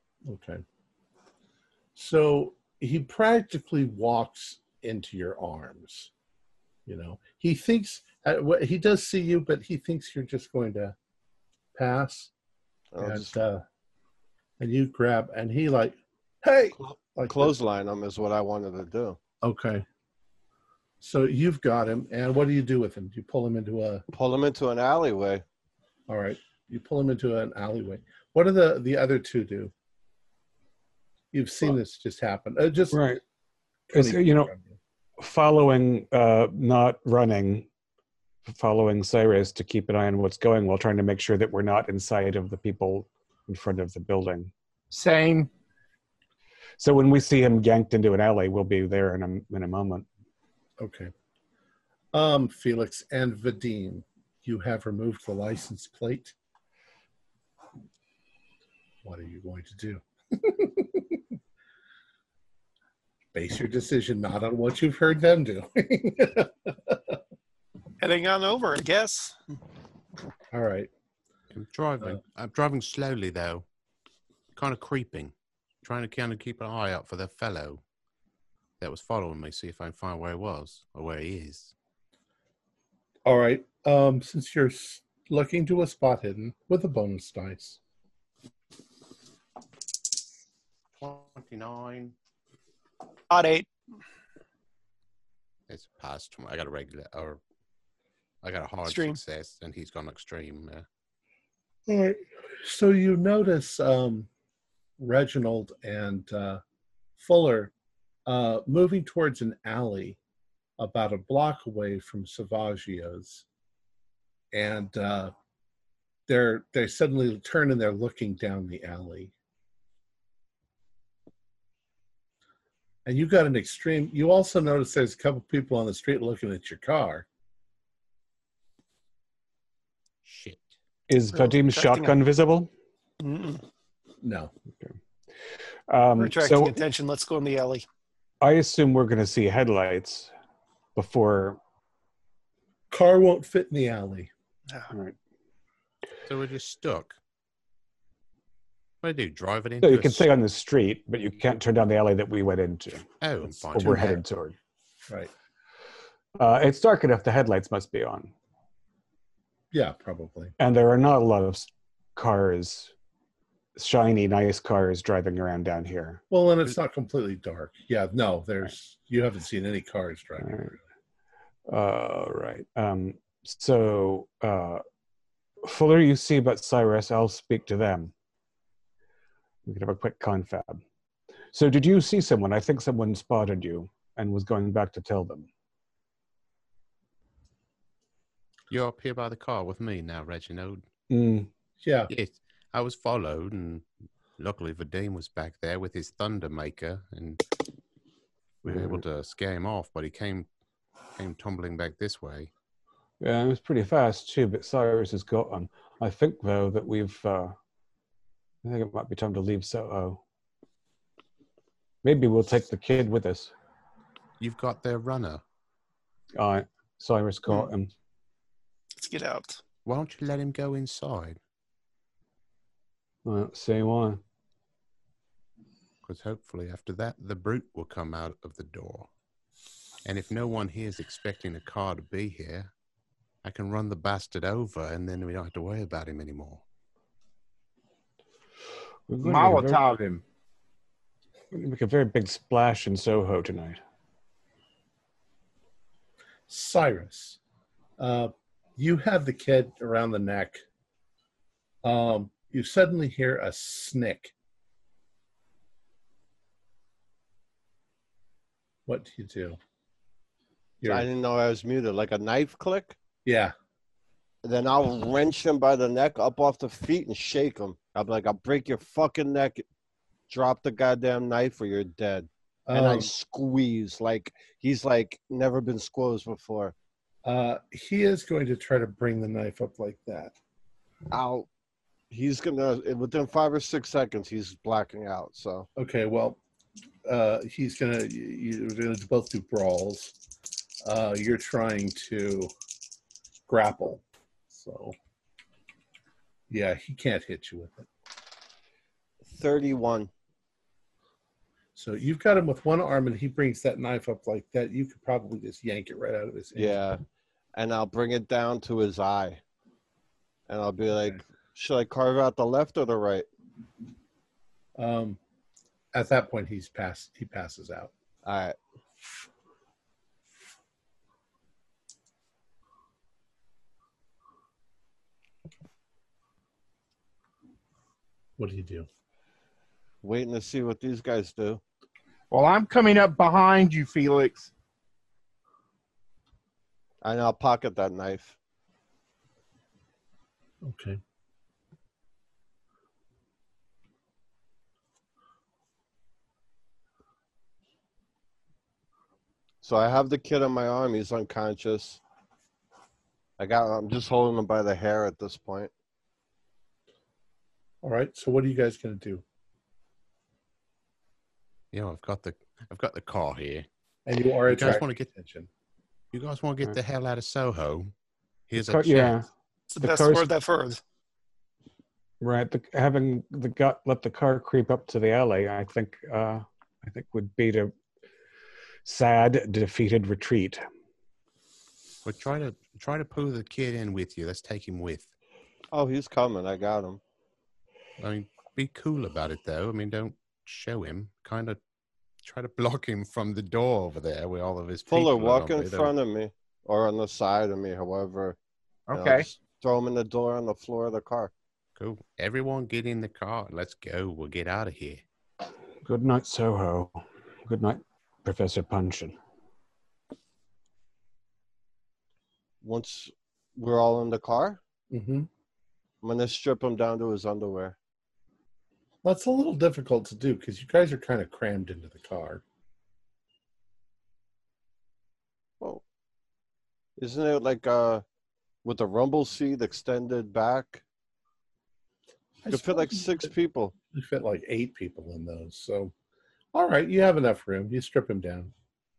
Okay. So he practically walks into your arms. You know, he thinks uh, what he does see you, but he thinks you're just going to pass, and uh, and you grab, and he like, hey, like clothesline them is what I wanted to do. Okay. So you've got him, and what do you do with him? Do you pull him into a? Pull them into an alleyway. All right, you pull him into an alleyway. What do the the other two do? You've seen this just happen. Uh, just Right. You know, following, uh, not running, following Cyrus to keep an eye on what's going while trying to make sure that we're not in sight of the people in front of the building. Same. So when we see him yanked into an alley, we'll be there in a, in a moment. Okay. Um, Felix and Vadim, you have removed the license plate. What are you going to do? Base your decision not on what you've heard them do. Heading on over, I guess. All right. I'm driving. Uh, I'm driving slowly though, kind of creeping, trying to kind of keep an eye out for the fellow that was following me. See if I can find where he was or where he is. All right. Um, since you're looking to a spot hidden with a bonus dice. Twenty-nine. Odd eight. It's past. 20. I got a regular or I got a hard Extreme. success, and he's gone extreme. Uh, All right. So you notice um, Reginald and uh, Fuller uh, moving towards an alley about a block away from Savaggio's, and uh, they're they suddenly turn and they're looking down the alley. And you got an extreme. You also notice there's a couple people on the street looking at your car. shit. Is Well, Vadim's attracting shotgun visible? Mm-mm. No, Um, We're attracting so attention. Let's go in the alley. I assume we're going to see headlights before. car won't fit in the alley. Ah, All right. So we're just stuck. What do I do? Drive it So into you can stay on the street, but you can't turn down the alley that we went into, Oh, That's fine. or with we're that. headed toward. Right. Uh, it's dark enough; the headlights must be on, Yeah, probably. and there are not a lot of cars, shiny, nice cars driving around down here. Well, and it's not completely dark. Yeah, no, there's you haven't seen any cars driving. Right. around. Uh, right. Um, so, uh, Fuller, you see about Cyrus. I'll speak to them. We could have a quick confab. So, did you see someone? I think someone spotted you and was going back to tell them. You're up here by the car with me now, Reginald. Mm, Yeah, Yes, I was followed, and luckily Vadim was back there with his Thunder Maker, and we were able to scare him off. But he came came tumbling back this way. yeah, it was pretty fast too, but Cyrus has got them. I think though that we've. Uh, I think it might be time to leave Soho. Uh, maybe we'll take the kid with us. You've got their runner. All right. Cyrus caught him. Let's get out. Why don't you let him go inside? I don't see why. Because hopefully after that, the brute will come out of the door. And if no one here is expecting a car to be here, I can run the bastard over, and then we don't have to worry about him anymore. We're going to make a very- him. make a very big splash in Soho tonight. Cyrus, uh, you have the kid around the neck. Um, you suddenly hear a snick. What do you do? You're, I didn't know I was muted. Like a knife click. yeah, Then I'll wrench him by the neck up off the feet and shake him. I'm like, I'll break your fucking neck. Drop the goddamn knife or you're dead. And I um, squeeze like he's like never been squeezed before. uh, he is going to try to bring the knife up like that. Out. He's gonna within five or six seconds he's blacking out. So Okay, well, uh, he's gonna. you- You're gonna both do brawls. Uh, you're trying to grapple, so yeah, he can't hit you with it. thirty-one. So you've got him with one arm, and he brings that knife up like that. You could probably just yank it right out of his hand. Yeah. And I'll bring it down to his eye. And I'll be like, should I carve out the left or the right? Um, at that point, he's passed. He passes out. All right. What do you do? Waiting to see what these guys do. Well, I'm coming up behind you, Felix. And I'll pocket that knife. Okay. So I have the kid on my arm. He's unconscious. I got. I'm just holding him by the hair at this point. All right. So what are you guys gonna do? You know, I've got the I've got the car here. And you are You guys wanna get- attention. You guys want to get the hell out of Soho? Here's a chance. yeah, It's the, The best word I've heard. right. The, having the gut let the car creep up to the alley, I think, uh, I think would be a sad, defeated retreat. But try to try to pull the kid in with you. Let's take him with. Oh, he's coming. I got him. I mean, be cool about it though. I mean, don't show him. Kind of try to block him from the door over there where all of his Fuller, people are. walk in front of me or on the side of me, however. you know, Okay. throw him in the door on the floor of the car. Cool. Everyone, get in the car. Let's go. We'll get out of here. Good night, Soho. Good night, Professor Punchin. Once we're all in the car, Mm-hmm. I'm gonna strip him down to his underwear. That's a little difficult to do because you guys are kind of crammed into the car. Well, isn't it like uh with the rumble seat extended back? I You fit like six you people. could fit like eight people in those. So, all right, you have enough room. You strip him down.